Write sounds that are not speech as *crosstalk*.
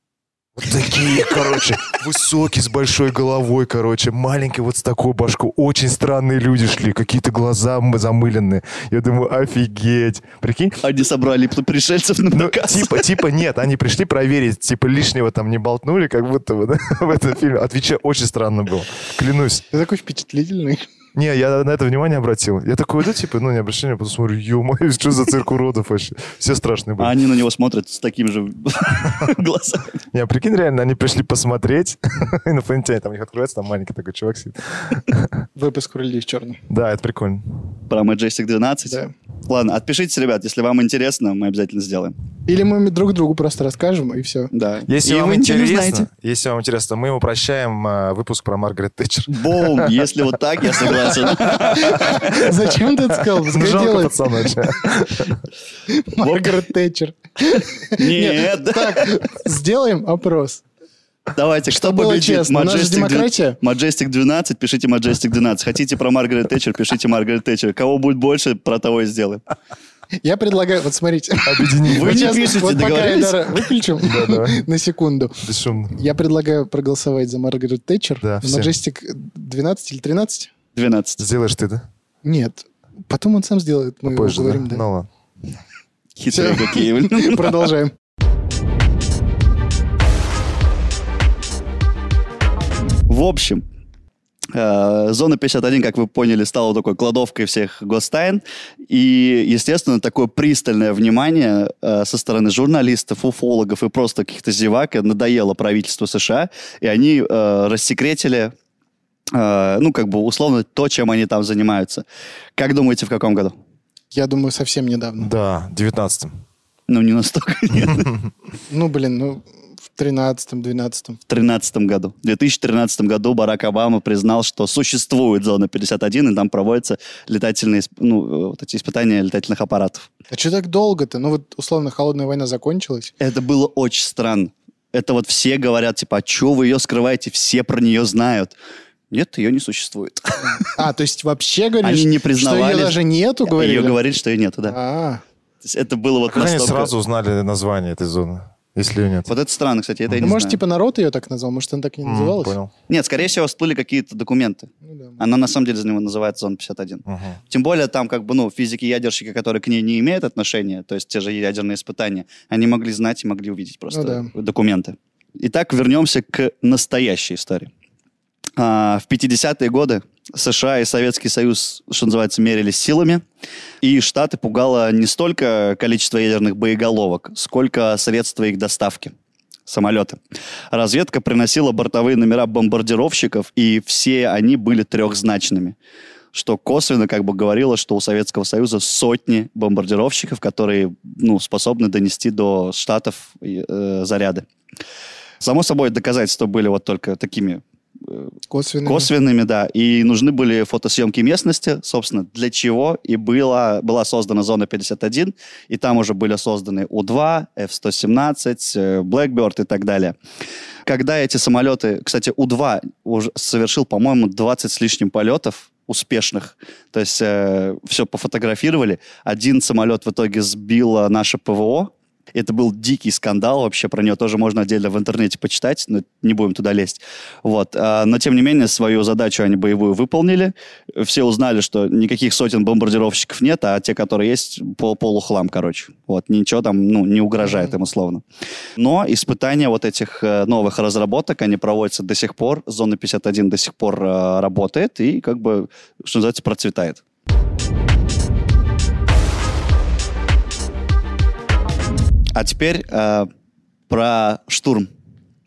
Вот такие, короче, высокие, с большой головой, короче, маленькие, вот с такой башкой. Очень странные люди шли, какие-то глаза м- замыленные. Я думаю, офигеть. Прикинь, Они собрали п- пришельцев на ну, показ. типа, типа, нет, они пришли проверить, типа, лишнего там не болтнули, как будто бы, да, *laughs* в этом фильме. Отвечаю, очень странно было, клянусь. Ты такой впечатлительный. *laughs* Не, я на это внимание обратил. Я такой иду, типа, ну, не обращай внимания, потом смотрю, ё-моё, *laughs* что за цирк уродов вообще? Все страшные были. А они на него смотрят с таким же *laughs* глазами. Не, а прикинь, реально, они пришли посмотреть, *laughs* инопланетяне, там у них открывается, там маленький такой чувак сидит. Выпуск «Рули в черном». Да, это прикольно. Про Majestic 12. Да. Ладно, отпишитесь, ребят, если вам интересно, мы обязательно сделаем. Или мы друг другу просто расскажем, *laughs* и все. Да. Если И вам вы ничего не интересно, знаете. если вам интересно, мы ему прощаем э, выпуск про Маргарет Тэтчер. Бум! Если вот так, я *laughs* согласен. Зачем ты это сказал? Ну, Пускай *laughs* жалко делает *laughs* пацана. чё. Маргарет Тэтчер. Нет, Так, сделаем опрос. давайте, кто было победит? честно? У нас же Majestic демократия. дв- Majestic 12, пишите Majestic 12. Хотите про Маргарет Тэтчер, пишите Маргарет Тэтчер. Кого будет больше, про того и сделаем. Я предлагаю, вот смотрите. Объединили. Вы не Сейчас пишете, вот пока договорились? Айдара выключим давай. *laughs* на секунду. Бесшумно. Я предлагаю проголосовать за Маргарет Тэтчер. Да, всем. Majestic 12 или 13? 12. Сделаешь ты, да? Нет. Потом он сам сделает, мы его Позже, да? говорим. да. Ну ладно. Хитрые Всё. какие. блин. *laughs* Продолжаем. В общем, э, Зона 51, как вы поняли, стала такой кладовкой всех гостайн. И, естественно, такое пристальное внимание э, со стороны журналистов, уфологов и просто каких-то зевак надоело правительству США. И они э, рассекретили, э, ну, как бы, условно, то, чем они там занимаются. Как думаете, в каком году? Я думаю, совсем недавно. Да, 19-м. Ну, не настолько, *laughs* нет. Ну, блин, ну, в 13-12. 2013 году. В 2013 году Барак Обама признал, что существует зона 51, и там проводятся летательные, исп- ну, э, вот эти испытания летательных аппаратов. А что так долго-то? Ну, вот, условно, холодная война закончилась. Это было очень странно. Это вот все говорят, типа, а чего вы ее скрываете? Все про нее знают. Нет, ее не существует. А, то есть вообще, говоришь, Они не что признавали. ее даже нету, говорили? Ее говорили, что ее нету, да. То А, есть это было вот Как они настолько- сразу узнали название этой зоны, если ее нет? Вот это странно, кстати, это я ну, не может, знаю. типа народ ее так назвал? Может, она так и не М, называлась? Понял. Нет, скорее всего, всплыли какие-то документы. Ну, да. Она на самом деле за него называется зона 51. Мгм. Тем более там как бы, ну, физики-ядерщики, которые к ней не имеют отношения, то есть те же ядерные испытания, они могли знать и могли увидеть просто Ну документы. Итак, вернемся к настоящей истории. А, в 50-е годы США и Советский Союз, что называется, мерились силами, и Штаты пугало не столько количество ядерных боеголовок, сколько средства их доставки самолеты. Разведка приносила бортовые номера бомбардировщиков, и все они были трехзначными что косвенно как бы говорило, что у Советского Союза сотни бомбардировщиков, которые ну, способны донести до Штатов э, заряды. Само собой, доказательства были вот только такими э, Косвенно. косвенными, да, и нужны были фотосъемки местности, собственно, для чего и была, была создана зона 51, и там уже были созданы У-2, F-117, э, Blackbird и так далее. Когда эти самолеты, кстати, У-2 уже совершил, по-моему, 20 с лишним полетов успешных, то есть все пофотографировали, один самолет в итоге сбило наше ПВО, это был дикий скандал вообще, про него тоже можно отдельно в интернете почитать, но не будем туда лезть. Вот. а, Но, тем не менее, свою задачу они боевую выполнили. Все узнали, что никаких сотен бомбардировщиков нет, а те, которые есть, пол полухлам, короче. Вот. Ничего там, ну, не угрожает им условно. Но испытания вот этих э, новых разработок, они проводятся до сих пор. Зона 51 до сих пор э, работает и, как бы, что называется, процветает. А теперь э, про штурм.